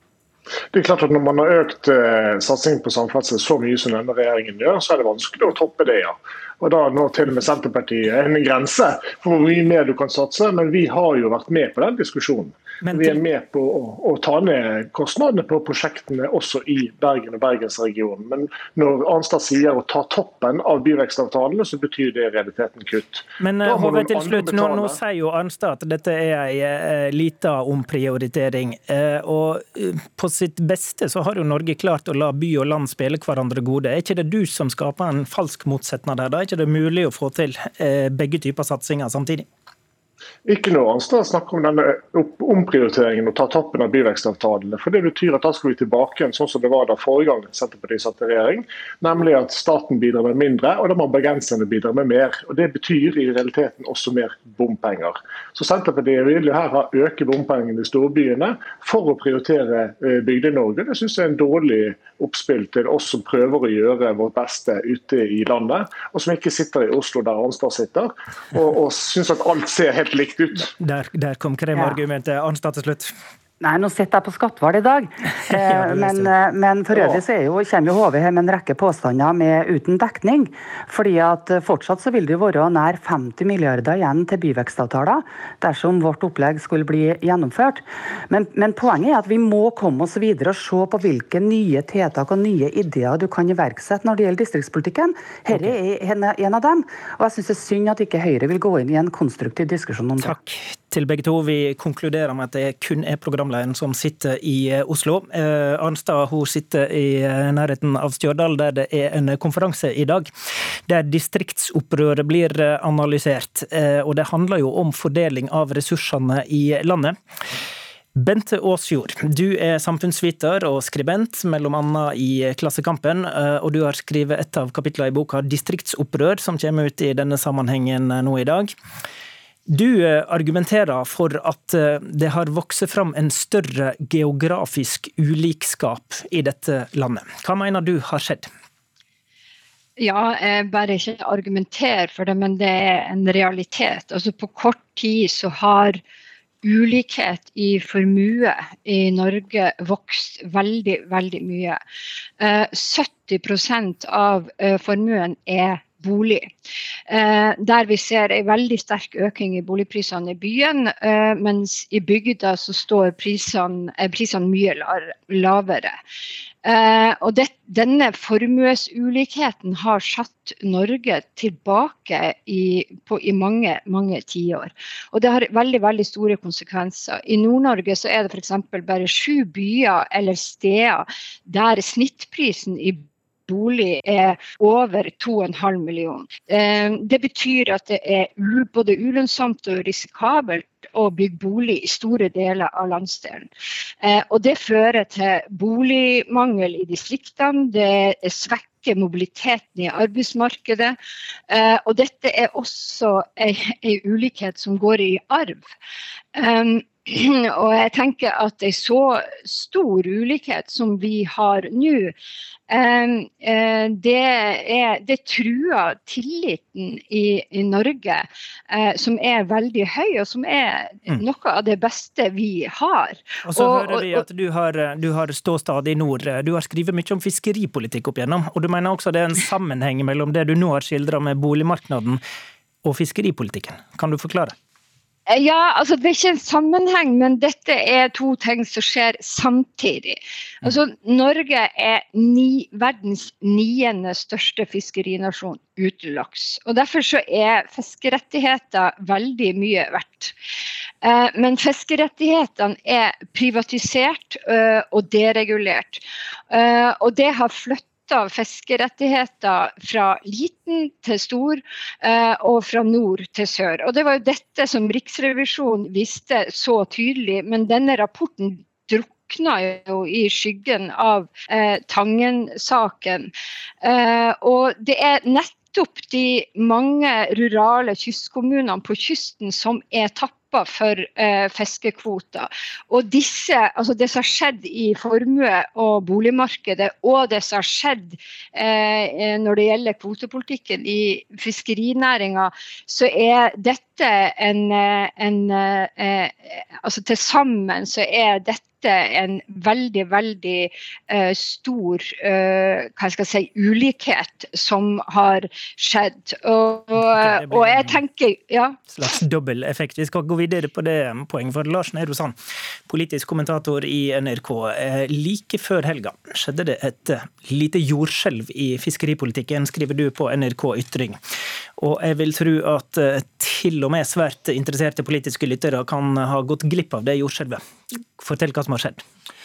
Det er klart at Når man har økt eh, satsingen på samferdsel så mye som denne regjeringen gjør, så er det vanskelig å toppe det. ja. Og Da når til og med Senterpartiet en grense for hvor mye mer du kan satse. Men vi har jo vært med på den diskusjonen. Men vi er med på å, å, ta ned kostnadene på prosjektene også i Bergen og bergensregionen. Men når Arnstad sier å ta toppen av byvekstavtalene, så betyr det i realiteten kutt. Men HV til slutt, nå, nå, sier jo Arnstad at dette er en eh, lita omprioritering. Eh, og eh, på sitt beste så har jo Norge klart å la by og land spille hverandre gode. Er ikke det du som skaper en falsk motsetning der? Da er ikke det mulig å få til begge typer satsinger samtidig? Ikke noe Arnstad snakker om denne omprioriteringen og ta toppen av byvekstavtalene. For Det betyr at da skal vi tilbake igjen sånn som det var da forrige gang Senterpartiet satt i regjering. Nemlig at staten bidrar med mindre, og da må bergenserne bidra med mer. Og Det betyr i realiteten også mer bompenger. Så Senterpartiet vil jo her ha øke bompengene i storbyene for å prioritere eh, Bygde-Norge. Det syns jeg er en dårlig oppspill til oss som prøver å gjøre vårt beste ute i landet, og som ikke sitter i Oslo der Arnstad sitter, og, og syns at alt ser helt likt ut. Der, der kom kremargumentet. Arnstad til slutt. Nei, nå sitter jeg på Skatval i dag. Eh, men, eh, men, for øvrig så jo, kommer jo HV her med en rekke påstander med, uten dekning. fordi at eh, fortsatt så vil det jo være nær 50 milliarder igjen til byvekstavtaler dersom vårt opplegg skulle bli gjennomført. Men, men, poenget er at vi må komme oss videre og se på hvilke nye tiltak og nye ideer du kan iverksette når det gjelder distriktspolitikken. Dette er en av dem. Og jeg syns det er synd at ikke Høyre vil gå inn i en konstruktiv diskusjon om det. Takk til begge to. Vi konkluderer med at det kun er programlederen som sitter i eh, Oslo. Eh, Arnstad hun sitter i eh, nærheten av Stjørdal, der det er en konferanse i dag. Der distriktsopprøret blir analysert. Og det handler jo om fordeling av ressursene i landet. Bente Aasjord, du er samfunnsviter og skribent, annet i Klassekampen. Og du har skrevet et av kapitlene i boka 'Distriktsopprør', som kommer ut i denne sammenhengen nå i dag. Du eh, argumenterer for at eh, det har vokst fram en større geografisk ulikskap i dette landet. Hva mener du har skjedd? Ja, jeg bare ikke argumenterer for det, men det er en realitet. Altså På kort tid så har ulikhet i formue i Norge vokst veldig, veldig mye. 70 eh, av formuen er bolig. Eh, der vi ser en veldig sterk økning i boligprisene i byen, eh, mens i bygda så står prisene, mye lavere. Uh, og det, denne formuesulikheten har satt Norge tilbake i, på, i mange mange tiår. Og det har veldig veldig store konsekvenser. I Nord-Norge så er det f.eks. bare sju byer eller steder der snittprisen i bolig er over 2,5 millioner. Eh, det betyr at det er både ulønnsomt og risikabelt å bygge bolig i store deler av landsdelen. Eh, og det fører til boligmangel i distriktene. Det svekker mobiliteten i arbeidsmarkedet. Eh, og dette er også en ulikhet som går i arv. Og jeg tenker at en så stor ulikhet som vi har nå, eh, det, er, det truer tilliten i, i Norge, eh, som er veldig høy, og som er mm. noe av det beste vi har. Og så og, hører vi at du har, du har ståstad i nord. Du har skrevet mye om fiskeripolitikk opp igjennom, og du mener også det er en sammenheng mellom det du nå har skildra med boligmarkedet og fiskeripolitikken. Kan du forklare? Eh, ja, altså Det er ikke en sammenheng, men dette er to ting som skjer samtidig. Altså Norge er ni, verdens niende største fiskerinasjon uten laks. Og Derfor så er fiskerettigheter veldig mye verdt. Eh, men fiskerettighetene er privatisert eh, og deregulert. Og det har flyttet flytta fiskerettigheter fra liten til stor eh, og fra nord til sør. Og Det var jo dette som Riksrevisjonen visste så tydelig, men denne rapporten drukna jo i skyggen av eh, Tangen-saken. Eh, og det er nettopp de mange rurale kystkommunene på kysten som er tapt for eh, fiskekvoter. Og disse, altså det som har skjedd i formue- og boligmarkedet, og det som har skjedd eh, når det gjelder kvotepolitikken i fiskerinæringa, så er dette en, eh, en eh, altså Til sammen så er dette en veldig, veldig uh, stor uh, hva skal jeg si, ulikhet som har skjedd. Og, og, og jeg tenker ja. Slags dobbel effekt. Vi skal gå videre på det poenget. For Lars Nehru Sand, politisk kommentator i NRK. Eh, like før helga skjedde det et lite jordskjelv i fiskeripolitikken, skriver du på NRK Ytring. Og jeg vil tro at eh, til og med svært interesserte politiske lyttere kan ha gått glipp av det jordskjelvet. Fortell hva som har skjedd.